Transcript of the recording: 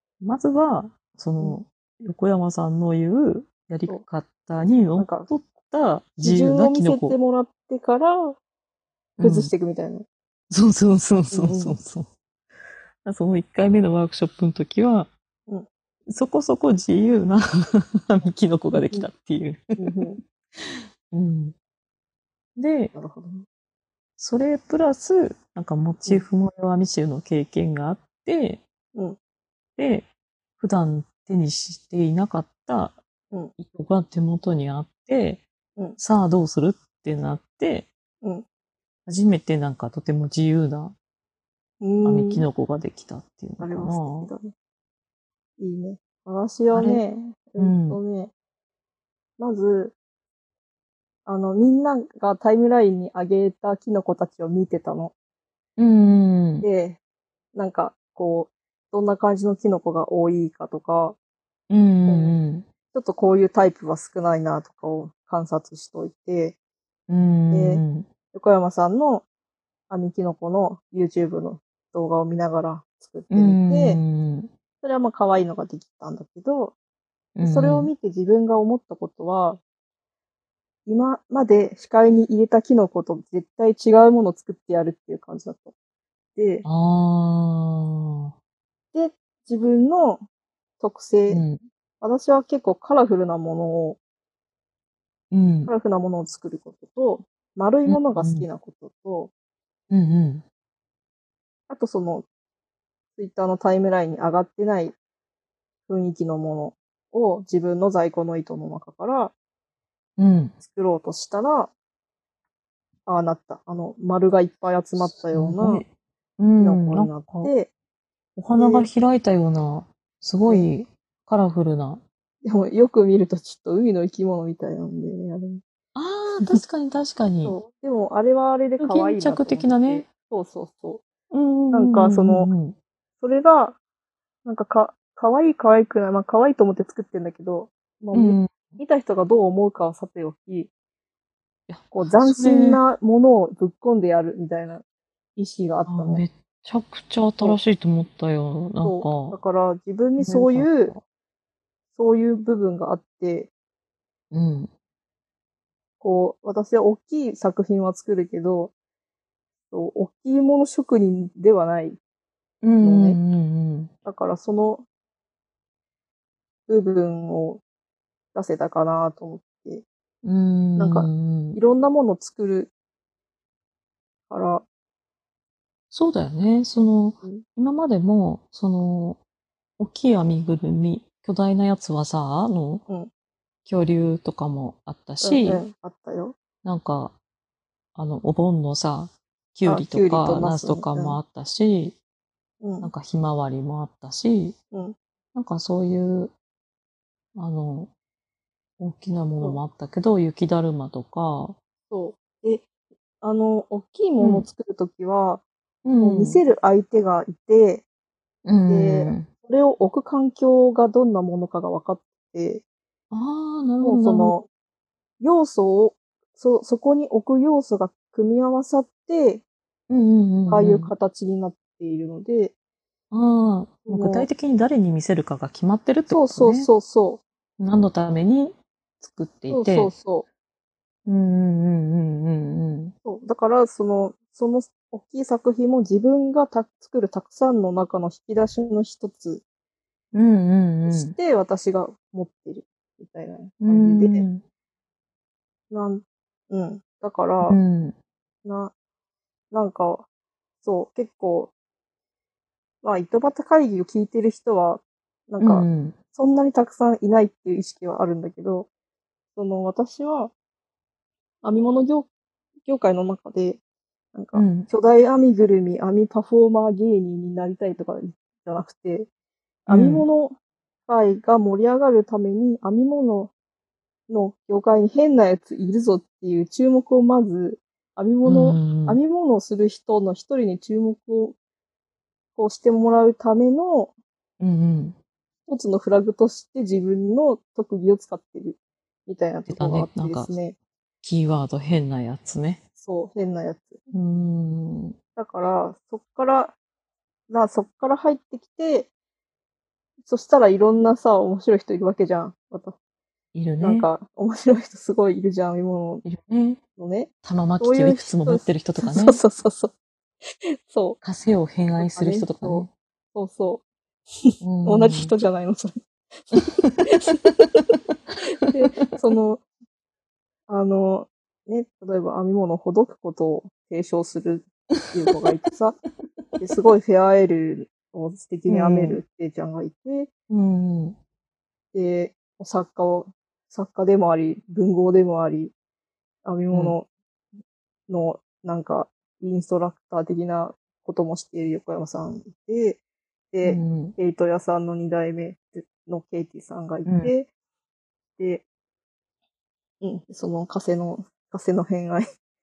まずは、その、横山さんの言うやり方にのっとった自基由準なをキ見ノせコて。もらってから、崩していくみたいな。そうそうそうそうそうそう。その1回目のワークショップの時は、うんそこそこ自由な キノコができたっていう。うんうんで、なるほど ね。それプラス、なんかモチーフ模様編み集の経験があって、うんで、普段手にしていなかったうん糸が手元にあって、うんさあどうするってなって、うん初めてなんかとても自由なうん。編みキノコができたっていうあのれかは素敵な。だね。いいね。私はね、れうんとね、まず、あの、みんながタイムラインに上げたキノコたちを見てたの。うん。で、なんか、こう、どんな感じのキノコが多いかとか、うん。ちょっとこういうタイプは少ないなとかを観察しといて、うん。横山さんの編みキノコの YouTube の動画を見ながら作ってうみて、ん。それはまあ可愛いのができたんだけど、うんそれを見て自分が思ったことは、今まで視界に入れたキノコと絶対違うものを作ってやるっていう感じだった。で、ああ。自分の特性、うん。私は結構カラフルなものを、うんカ。ラフルなものを作ることと、丸いものが好きなことと、うんうん。あとその、ツイッターのタイムラインに上がってない雰囲気のものを自分の在庫の糸の中からうん。作ろうとしたら、ああなった。あの、丸がいっぱい集まったようなキうノん、コなになんっか、て、お花が開いたような、すごいカラフルな。でもよく見るとちょっと海の生き物みたいなんでね、あれ。ああ、確かに確かに。そうでも、あれはあれで可愛いなと思って。巾着的なね。そうそう そうう。んなんかその、それが、なんかか、可愛い可愛くない。まあ可愛いと思って作ってんだけど、まあ、うん。い見た人がどう思うかはさておき、やこう斬新なものをぶっ込んでやるみたいな意識があったあの。めちゃくちゃ新しいと思ったよ。なんそうだか。から自分にそういう、なんか。そういう部分があって、うん。こう、私は大きい作品は作るけど、そう大きいもの職人ではない。うんねうんうん。だからその部分を出せたかなと思って、うん。なんかいろんなものを作るから、そうだよね。そのうん、今までも、その、大きい編みぐるみ、巨大なやつはさ、あの、うん恐竜とかもあったうんし、うんあったよ。なんか、あの、お盆のさ、きゅうりあきゅとうりとか、ナナススねとかもあったし、うんなんかひまわりもあったし、うんなんかそういう、あの、大きなものもあったけど、雪だるまとか、そう。で、あの、大きいものを作るときは、うんもう見せる相手がいて、うん。それを置く環境がどんなものかが分かって、ああ、なるもほど。うその、要素を、そ、そこに置く要素が組み合わさって、なるほど、うんうんうんうんああいう形になっているので、うん。もう具体的に誰に見せるかが決まってるってそこうとそうね。そうそ何のために作ってう。いそうて。そうそう。うんうんうんうんうんそうだから、その、その大きい作品も自分がた作るたくさんの中の引き出しの一つうん。うんうんうとん。して、私が持ってるみたいなう感じで、んなん、うん。だから、うん。な、なんか、そう、結構、まあ、糸端会議を聞いてる人は、なんか、うんそんなにたくさんいないっていう意識はあるんだけど、その、私は、編み物業、業界の中で、なんかう、ん巨大編みぐるみ、編みパフォーマー芸人になりたいとかじゃなくて、うん編み物界が盛り上がるために、編み物の業界に変なやついるぞっていう注目をまず、編み物、うん編み物をする人の一人に注目をこうしてもらうためのうんうん。一つのフラグとして自分の特技を使ってるみたいなところがあってですね。キーワード変なやつね。そう、変なやつ。うん。だから、そっから、な、そっから入ってきて、そしたらいろんなさ、面白い人いるわけじゃん。また、いるね。なんか、面白い人すごいいるじゃん、今のいるね。のね。玉巻そうきいをういくつも持ってる人とかね そ。うそうそうそう。そ枷を偏愛する人とかねそ。う、そうそうんう。同じ人じゃないの、それ。 で、その、あの、ね、例えば編み物をほどくことを提唱するっていう子がいてさ、ですごいフェアエールを素敵に編めるってちゃんがいて、うんうん。で、作家を、作家でもあり、文豪でもあり、編み物の、なんか、インストラクター的なこともしている横山さんいて、で、うんケイト屋さんの二代目のケイティさんがいて、うんで、うん、その加瀬の、加瀬の偏愛